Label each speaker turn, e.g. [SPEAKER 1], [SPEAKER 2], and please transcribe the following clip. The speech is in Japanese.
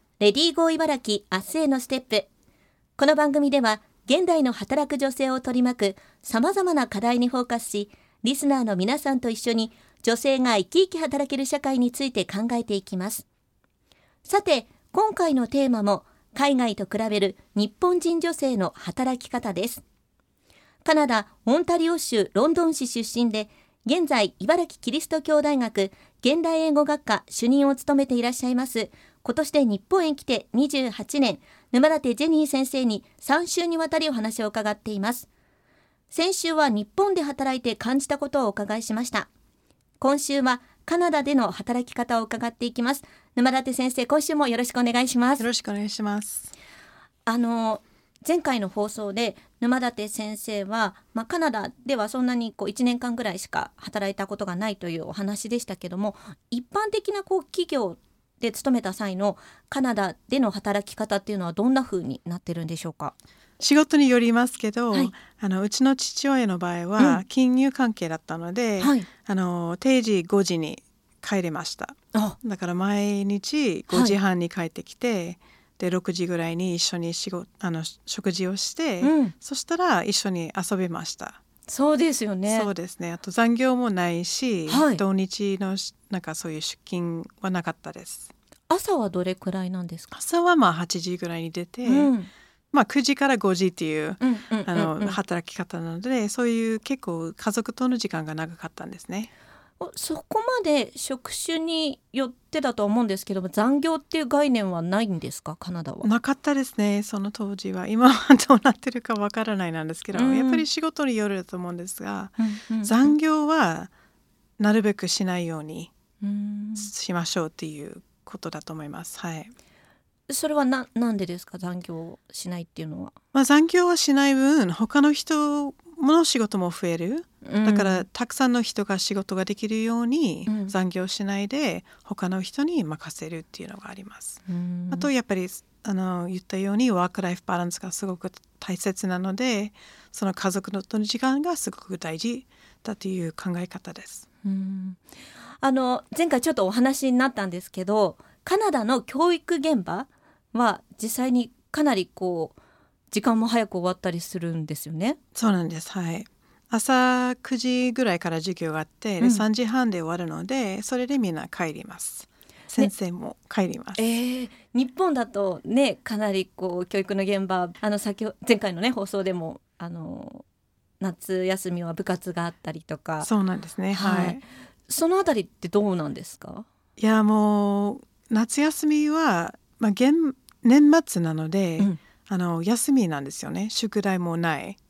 [SPEAKER 1] レディーゴー茨城明日へのステップ。この番組では、現代の働く女性を取り巻く様々な課題にフォーカスし、リスナーの皆さんと一緒に女性が生き生き働ける社会について考えていきます。さて、今回のテーマも海外と比べる日本人女性の働き方です。カナダ・オンタリオ州ロンドン市出身で、現在、茨城キリスト教大学現代英語学科主任を務めていらっしゃいます。今年で日本へ来て28年、沼舘ジェニー先生に3週にわたりお話を伺っています。先週は日本で働いて感じたことをお伺いしました。今週はカナダでの働き方を伺っていきます。沼舘先生、今週もよろしくお願いします
[SPEAKER 2] よ。ろしくお願いします。
[SPEAKER 1] あの前回の放送で沼舘先生は、まあ、カナダではそんなにこう1年間ぐらいしか働いたことがないというお話でしたけども一般的なこう企業で勤めた際のカナダでの働き方っていうのはどんな風になってるんでしょうか？
[SPEAKER 2] 仕事によりますけど、
[SPEAKER 1] はい。
[SPEAKER 2] あのうちの父親の場合
[SPEAKER 1] う
[SPEAKER 2] は
[SPEAKER 1] ん。
[SPEAKER 2] 金融関係だったので、
[SPEAKER 1] はい。
[SPEAKER 2] あの定時5時に帰れました。
[SPEAKER 1] あ。
[SPEAKER 2] だから毎日5時半に帰ってきて、で6時ぐらいに一緒に仕事あの食事をして、
[SPEAKER 1] うん
[SPEAKER 2] そしたら一緒に遊びました。
[SPEAKER 1] そうですよね
[SPEAKER 2] そうですね。あと残業もないし、
[SPEAKER 1] はい
[SPEAKER 2] 土日のしなんかそういう出勤はなかったです。
[SPEAKER 1] 朝はどれくらいなんですか、
[SPEAKER 2] 朝はまあ8時ぐらいに出て、
[SPEAKER 1] うん
[SPEAKER 2] まあ9時から5時っていう働き方なのでそういう結構家族との時間が長かったんですね。
[SPEAKER 1] おそこまで職種によってだとは思うんですけども残業っていう概念はないんですか？カナダは。
[SPEAKER 2] なかったですね。その当時は。今はどうなってるかわからないなんですけど、
[SPEAKER 1] うん。
[SPEAKER 2] やっぱり仕事によると思うんですが、
[SPEAKER 1] うんうん。
[SPEAKER 2] 残業はなるべくしないように
[SPEAKER 1] うん。
[SPEAKER 2] しましょうっていうことだと思います。はい。
[SPEAKER 1] それはななんでですか？残業しないっていうのは。
[SPEAKER 2] まあ、残業はしない分他の人の仕事も増える。だから、たくさんの人が仕事ができるように
[SPEAKER 1] うん。
[SPEAKER 2] 残業しないで他の人に任せるっていうのがあります。
[SPEAKER 1] うん。
[SPEAKER 2] あとやっぱりあの言ったようにワークライフバランスがすごく大切なのでその家族との時間がすごく大事だという考え方です。
[SPEAKER 1] うん。あの前回ちょっとお話になったんですけどカナダの教育現場は実際にかなりこう時間も早く終わったりするんですよね。
[SPEAKER 2] そうなんです。はい。朝9時ぐらいから授業があって、で
[SPEAKER 1] うん
[SPEAKER 2] 3時半で終わるのでそれでみんな帰ります。先生も帰ります。
[SPEAKER 1] えー日本だとねかなりこう教育の現場あの先ほ前回のね放送でもあの夏休みは部活があったりとか
[SPEAKER 2] そうなんですね。はい。
[SPEAKER 1] はいそのあたりってどうなんですか？
[SPEAKER 2] いやもう夏休みは、まあ、現年末なので、
[SPEAKER 1] うん
[SPEAKER 2] あの休みなんですよね。宿題もない。